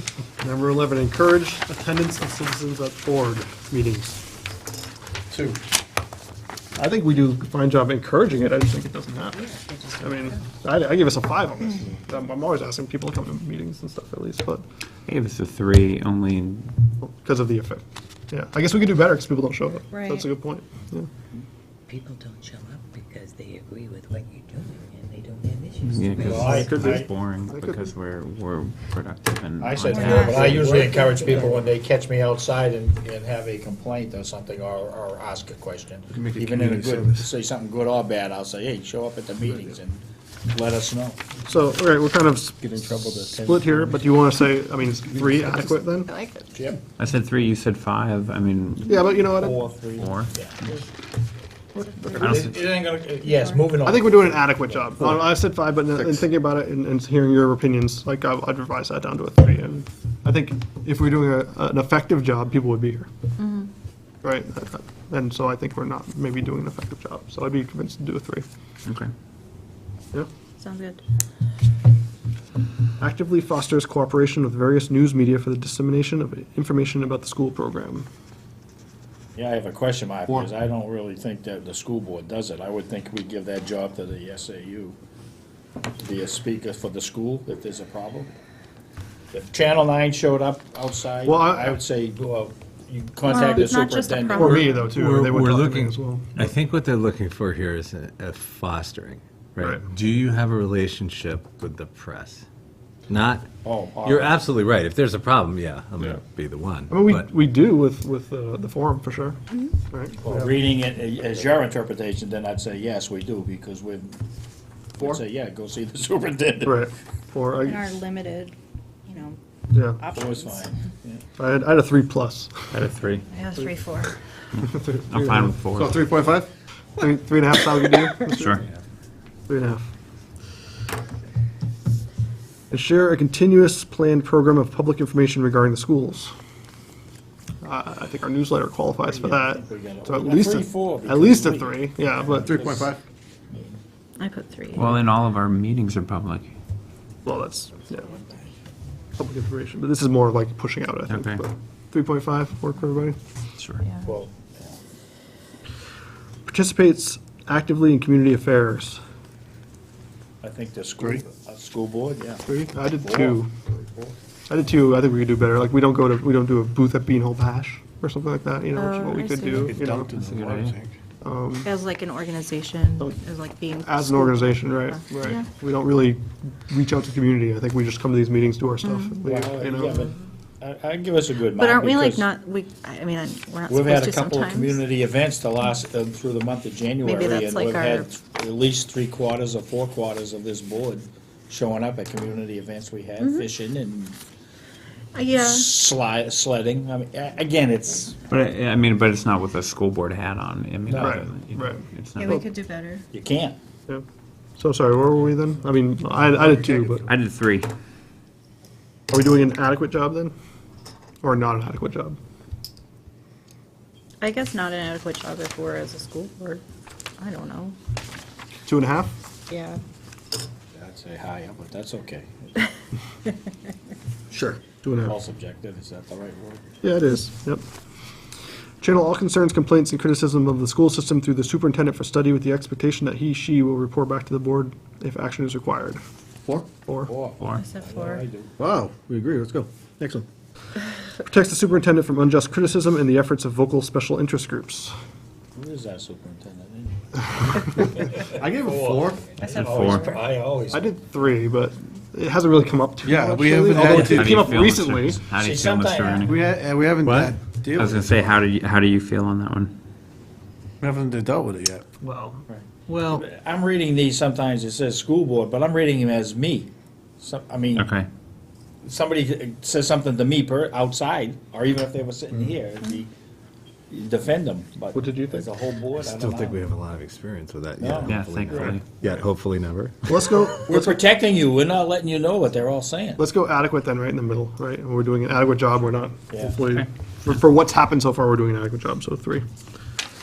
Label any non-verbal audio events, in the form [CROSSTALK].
Number 11, encourage attendance of citizens at board meetings. Two. I think we do a fine job encouraging it, I just think it doesn't happen. I mean, I, I give us a five on this. I'm I'm always asking people to come to meetings and stuff at least, but, I gave us a three, only in because of the effect. Yeah, I guess we could do better because people don't show up. Right. That's a good point. Yeah. People don't show up because they agree with what you're doing and they don't have issues. Yeah, Well, I- because I- it's boring, I could- because we're, we're productive and I on said task. four, but I usually encourage people when they catch me outside and, and have a complaint or something, or, or ask a question. make it Even in a community good, service. say something good or bad, I'll say, hey, show up at the meetings and let us know. So, all right, we're kind of s- Get in trouble to attend. split here, but do you want to say, I mean, is three adequate then? I like it. Yep. I said three, you said five, I mean, Yeah, but you know what? three. four. It it ain't gonna, yes, moving on. I think we're doing an adequate job. I I said five, but in in thinking about it and, and hearing your opinions, like, I- I'd revise that down to a three. And I think if we're doing a, an effective job, people would be here. Mm-hmm. Right? And so I think we're not maybe doing an effective job. So I'd be convinced to do a three. Okay. Yeah. Sounds good. Actively fosters cooperation with various news media for the dissemination of information about the school program. Yeah, I have a question mark, Four. because I don't really think that the school board does it. I would think we give that job to the SAU, to be a speaker for the school if there's a problem. If Channel Nine showed up outside, Well, I- I would say, well, you contact the it's not just a superintendent. Or me, though, too. We're- They would we're talk to me looking- as well. I think what they're looking for here is a a fostering, right? Right. Do you have a relationship with the press? Not, Oh, all you're right. absolutely right. If there's a problem, yeah, I'm Yeah. gonna be the one. I mean, we, but- we do with, with uh, the forum, for sure. Mm-hmm. Right? Well, Reading it as your interpretation, then I'd say, yes, we do, because we'd, Four? I'd say, yeah, go see the [LAUGHS] superintendent. Right. Or, In our I- limited, you know, yeah, It was options. fine. I had, I had a three plus. I had a three. I have three, four. I'm fine with four. So three point five? Three, three and a half sound good to you? Mr. Sure. Three and a half. And share a continuous planned program of public information regarding the schools. Uh, I think our newsletter qualifies for that, think we got it. so at Yeah, least, three, a- four, at least a because three, yeah, but. Three point five? I put three. Well, and all of our meetings are public. Well, that's, yeah. Public information, but this is more like pushing out, I Okay. think, but three point five, work for everybody. Sure. Well, Participates actively in community affairs. I think the school, uh, school board, yeah. Three? I did two. I did too. I think we could do better. Like, we don't go to, we don't do a booth at Beanhole Bash or something like that, you know, which is Oh, what we I could see. do, you know, Dumped in the good water idea. tank. As like an organization, as like being. as an organization, right? Yeah. Right. We don't really reach out to the community. I think we just come to these meetings, do our stuff, Mm-hmm. and leave, Well, you yeah, know? but I, I'd give us a good mark. But aren't we like because not, we, I mean, I- we're not We've had supposed a to couple of sometimes. community events the last, uh, through the month of January, that's and like we've our- had at least three quarters or four quarters of this board showing up at community events we had, fishing and Uh, Mm-hmm. Yeah, sli sledding. I mean, a- again, it's, But, I I mean, but it's not with a school board hat on, I mean. No. Right, it- right. It's yeah, we not. could do better. you can't. Yeah. So sorry, where were we then? I mean, I, I did two, but I did three. are we doing an adequate job then? Or not an adequate job? I guess not an adequate job if we're as a school board. I don't know. Two and a half? Yeah. I'd say higher, but that's okay. Sure. Two and a half. All subjective, is that the right word? Yeah, it is, yep. Channel all concerns, complaints, and criticism of the school system through the superintendent for study with the expectation that he, she will report back to the board if action is required. Four? Or Four. Four. I said I know four. I do. Wow, we agree, let's go. Next one. protects the superintendent from unjust criticism and the efforts of vocal special interest groups. Who is that superintendent? I gave a four. I said Four. four. I always. I did three, but it hasn't really come up too much. Yeah, we lately, haven't Although had it to- did How do came you up feel, Mr. recently. Vernon? How do you See, feel, Mr. sometime- Vernon? We ha- uh, we haven't What? had to deal I was gonna with it. say, how do you, how do you feel on that one? We haven't dealt with it yet. Well, Well, I'm reading these, sometimes it says school board, but I'm reading them as me. Some, I mean. Okay. somebody says something to me per, outside, or even if they were sitting here, it'd be, you defend them, but. Mm-hmm. What did you think? As a whole I board, I still don't think we know. have a lot of experience with that No. yet. Yeah, hopefully never. thankfully. Yet, hopefully never. let's go, We're protecting you, we're not letting you know what they're all saying. let's go adequate then, right in the middle, right? And we're doing an adequate job, we're not, Yeah. hopefully, for, for what's happened so far, we're doing an adequate job, so three.